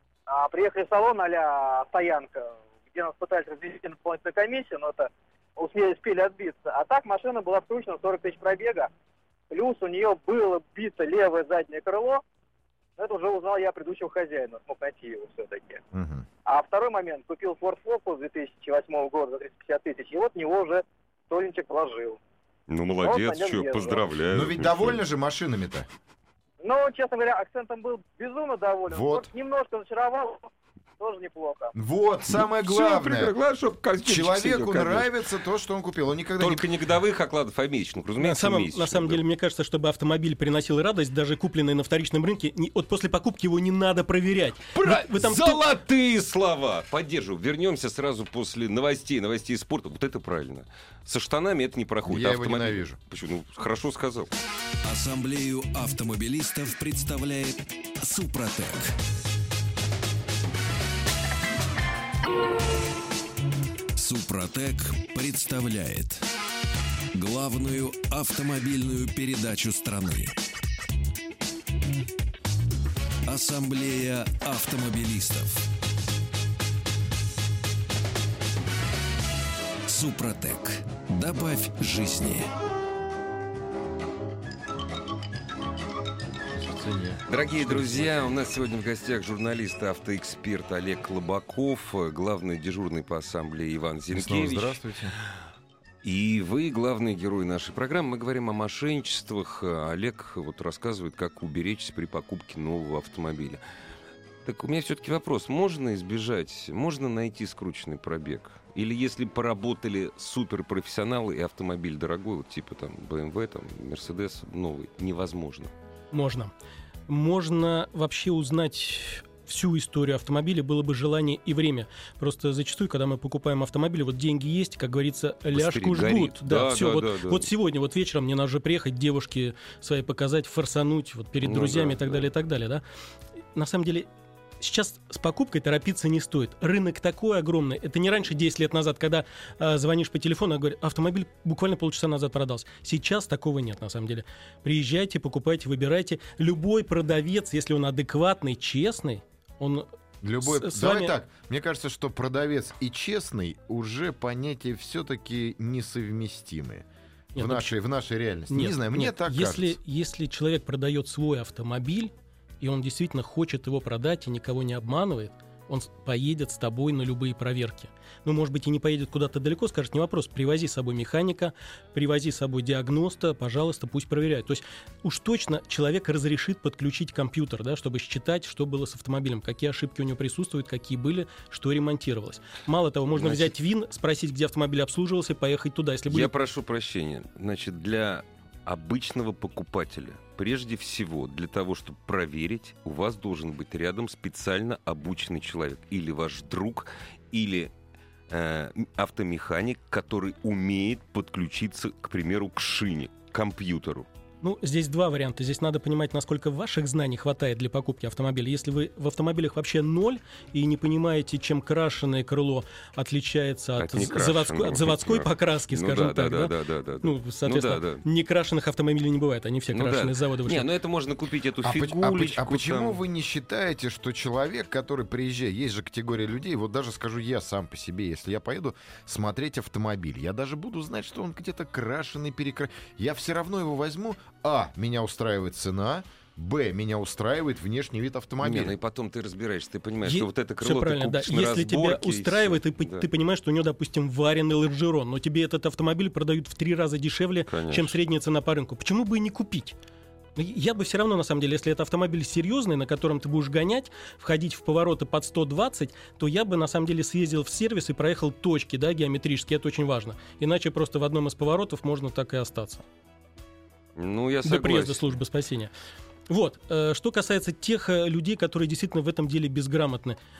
А приехали в салон а стоянка, где нас пытались разделить на дополнительную комиссию, но это успели, успели отбиться. А так машина была включена 40 тысяч пробега. Плюс у нее было бито левое заднее крыло. Но это уже узнал я предыдущего хозяина, смог найти его все-таки. Мгм. А второй момент, купил Ford Focus 2008 года за 350 тысяч, и вот в него уже Толенчик вложил. Ну, молодец, Вот, а я чё, въезжал. э, поздравляю. Ну ведь довольны же машинами-то. Но, честно говоря, акцентом был безумно доволен. Вот. Может, немножко разочаровал, но тоже неплохо. Ну, Вот, самое главное. Главное, чтобы костюмчик сидел, Человеку конечно. нравится то, что он купил. Он никогда Только не годовых окладов, а месячных. На Разумеется, самом, на месячных, самом да. деле, мне кажется, чтобы автомобиль приносил радость, даже купленный на вторичном рынке, не- вот после покупки его не надо проверять. Вы- вы там тык- Золотые слова! Поддерживаю. Вернемся сразу после новостей, новостей спорта. Вот это правильно. Со штанами это не проходит. Я А его автомобиль- ненавижу. Почему? Ну, хорошо сказал. Ассамблею автомобилистов представляет Супротек. Супротек представляет главную автомобильную передачу страны. Ассамблея автомобилистов. Супротек. Добавь жизни. Дорогие друзья, у нас сегодня в гостях журналист и автоэксперт Олег Клобаков, э, главный дежурный по ассамблее Иван Снова Зинкевич. здравствуйте. И вы главный герой нашей программы. Мы говорим о мошенничествах. Э, Олег вот рассказывает, как уберечься при покупке нового автомобиля. Так у меня все-таки вопрос. Можно избежать, можно найти скрученный пробег? Или если поработали суперпрофессионалы и автомобиль дорогой, вот типа там BMW, там Mercedes новый, невозможно. Можно. Можно вообще узнать всю историю автомобиля, было бы желание и время. Просто зачастую, когда мы покупаем автомобиль, вот деньги есть, как говорится, ляжку горит. жгут. Да, Да, все. да, вот, да, да. вот сегодня, вот вечером мне надо же приехать девушке своей показать, форсануть вот перед Ну друзьями да, и так да. далее, и так далее, да. На самом деле, сейчас с покупкой торопиться не стоит. Рынок такой огромный. Это не раньше 10 лет назад, когда э, звонишь по телефону, а говорят, автомобиль буквально полчаса назад продался. Сейчас такого нет, на самом деле. Приезжайте, покупайте, выбирайте. Любой продавец, если он адекватный, честный, он Любой... С- с Давай вами- так. Мне кажется, что продавец и честный уже понятия все-таки несовместимы. Нет, в, ну нашей, в нашей реальности. Нет, не знаю, мне нет. так если, кажется. если человек продает свой автомобиль, и он действительно хочет его продать и никого не обманывает, он с- поедет с тобой на любые проверки. Ну, может быть, и не поедет куда-то далеко, скажет, не вопрос, привози с собой механика, привози с собой диагноста, пожалуйста, пусть проверяют. То есть уж точно человек разрешит подключить компьютер, да, чтобы считать, что было с автомобилем, какие ошибки у него присутствуют, какие были, что ремонтировалось. Мало того, можно Значит- взять ВИН, спросить, где автомобиль обслуживался, и поехать туда. Если были Я прошу прощения. Значит, для обычного покупателя, прежде всего, для того, чтобы проверить, у вас должен быть рядом специально обученный человек. Или ваш друг, или э, м- автомеханик, который умеет подключиться, к примеру, к шине, к компьютеру. Ну, здесь два варианта. Здесь надо понимать, насколько ваших знаний хватает для покупки автомобиля. Если вы в автомобилях вообще ноль и не понимаете, чем крашеное крыло отличается От от, некрашенного. заводской, от заводской покраски, Ну скажем да, так, да, да, да, да, да. Ну, соответственно, да, да. некрашенных автомобилей не бывает, они все Ну да. крашеные с завода вышли. Не, ну это можно купить эту А, поч- а поч- а фигулечку. почему там. вы не считаете, что человек, который приезжает, есть же категория людей, вот даже скажу я сам по себе, если я поеду смотреть автомобиль, я даже буду знать, что он где-то крашеный, перекра... Я все равно его возьму. А, меня устраивает цена. Б, меня устраивает внешний вид Не, автомобиля. ну и потом ты разбираешься, ты понимаешь, Е- что вот это Все крыло ты правильно, да. купишь на Если тебя разборке, и устраивает, всё. и по- Да. ты понимаешь, что у него, допустим, вареный лонжерон, но тебе этот автомобиль продают в три раза дешевле, Конечно. чем средняя цена по рынку. Почему бы и не купить? Ну, Я бы все равно, на самом деле, если это автомобиль серьезный, на котором ты будешь гонять, входить в повороты под 120, то я бы, на самом деле, съездил в сервис и проехал точки, да, геометрические, это очень важно. Иначе просто в одном из поворотов можно так и остаться. Ну, я До приезда согласен. службы спасения. Вот, э, что касается тех э, людей, которые действительно в этом деле безграмотны.